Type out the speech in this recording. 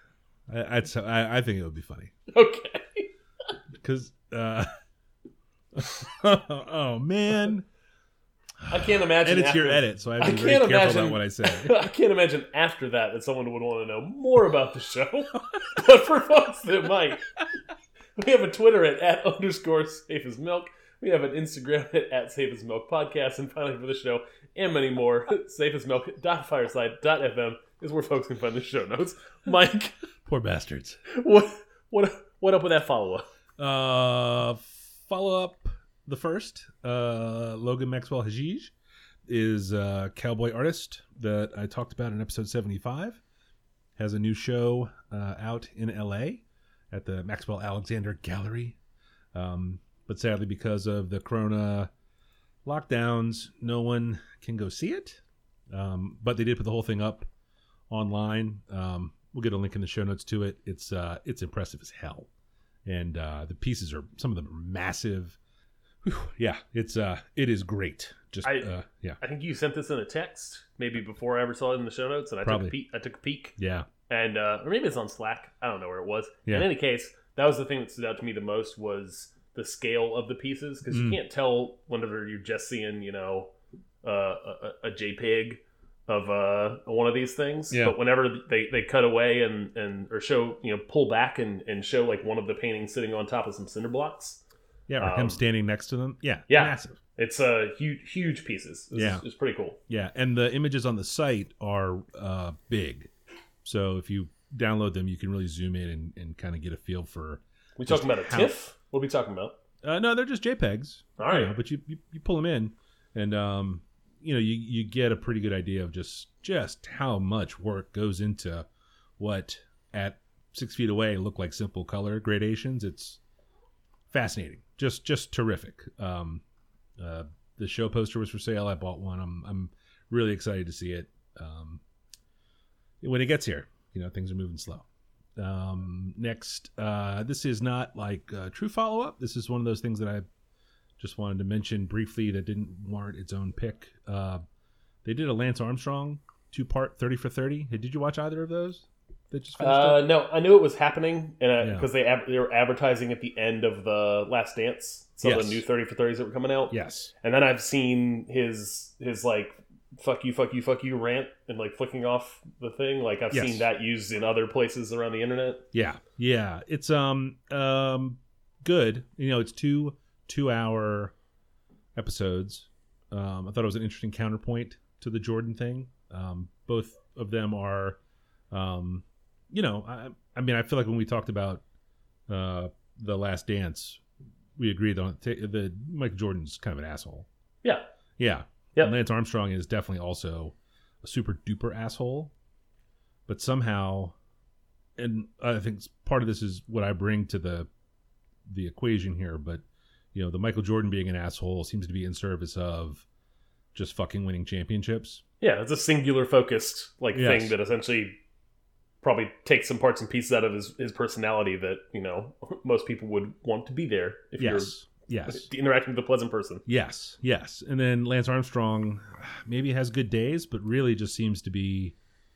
I, I'd, so- I, I think it would be funny. Okay. because uh, oh man I can't imagine. and it's your edit so I have to be very can't careful imagine- about what I say I can't imagine after that that someone would want to know more about the show. but for folks that might, we have a Twitter at, at underscore safe as milk. We have an Instagram at, at safe as milk podcast. And finally, for the show and many more, safe as milk.fireside.fm is where folks can find the show notes. Mike, poor bastards what what what up with that follow up? Uh, follow up the first, uh, Logan Maxwell Hagege is a cowboy artist that I talked about in episode 75. Has a new show uh, out in LA at the Maxwell Alexander Gallery. Um, but sadly, because of the corona lockdowns, no one can go see it. Um, but they did put the whole thing up online. Um, we'll get a link in the show notes to it. It's uh, it's impressive as hell and uh, the pieces are some of them are massive. Whew, yeah, it's uh, it is great. Just I- uh, yeah, I think you sent this in a text maybe before I ever saw it in the show notes, and I Probably. took a peek. I took a peek. yeah, and uh, or maybe it's on Slack. I don't know where it was. Yeah. In any case, that was the thing that stood out to me the most was the scale of the pieces because Mm. you can't tell whenever you're just seeing you know uh, a, a JPEG of uh, one of these things. Yeah. But whenever they, they cut away and, and or show you know pull back and, and show like one of the paintings sitting on top of some cinder blocks, yeah. Or him Um, standing next to them. Yeah, yeah. massive. it's uh, huge huge pieces. It's, Yeah. it's pretty cool. Yeah, and the images on the site are uh, big, so if you download them, you can really zoom in and, and kind of get a feel for. We talking about a TIFF? What are we talking about? Uh, no, they're just JPEGs. All you know, but you, you you pull them in, and um, you know, you you get a pretty good idea of just just how much work goes into what at six feet away look like simple color gradations. It's fascinating, just just terrific. Um, uh, the show poster was for sale. I bought one. I'm I'm really excited to see it. Um, when it gets here, you know, things are moving slow. Um, next, uh, this is not like a true follow up. This is one of those things that I just wanted to mention briefly that didn't warrant its own pick. Uh, they did a Lance Armstrong two part 30 for 30. Hey, did you watch either of those? That just finished Uh, up? no, I knew it was happening, and Yeah. because they they were advertising at the end of the Last Dance, so Yes. the new thirty for thirties that were coming out. Yes. And then I've seen his his like fuck you, fuck you, fuck you rant and like flicking off the thing. Like I've Yes. seen that used in other places around the internet. Yeah. Yeah. It's um um good. You know, it's two two hour episodes. Um, I thought it was an interesting counterpoint to the Jordan thing. Um, both of them are, um, you know, I, I mean, I feel like when we talked about uh, the Last Dance, we agreed on t- the Michael Jordan's kind of an asshole. Yeah, Yeah. Yep. And Lance Armstrong is definitely also a super duper asshole. But somehow, and I think part of this is what I bring to the the equation here, but you know, the Michael Jordan being an asshole seems to be in service of just fucking winning championships. yeah, it's a singular focused like Yes. thing that essentially probably take some parts and pieces out of his his personality that you know most people would want to be there if Yes. you're Yes. interacting with a pleasant person. Yes, yes. And then Lance Armstrong maybe has good days, but really just seems to be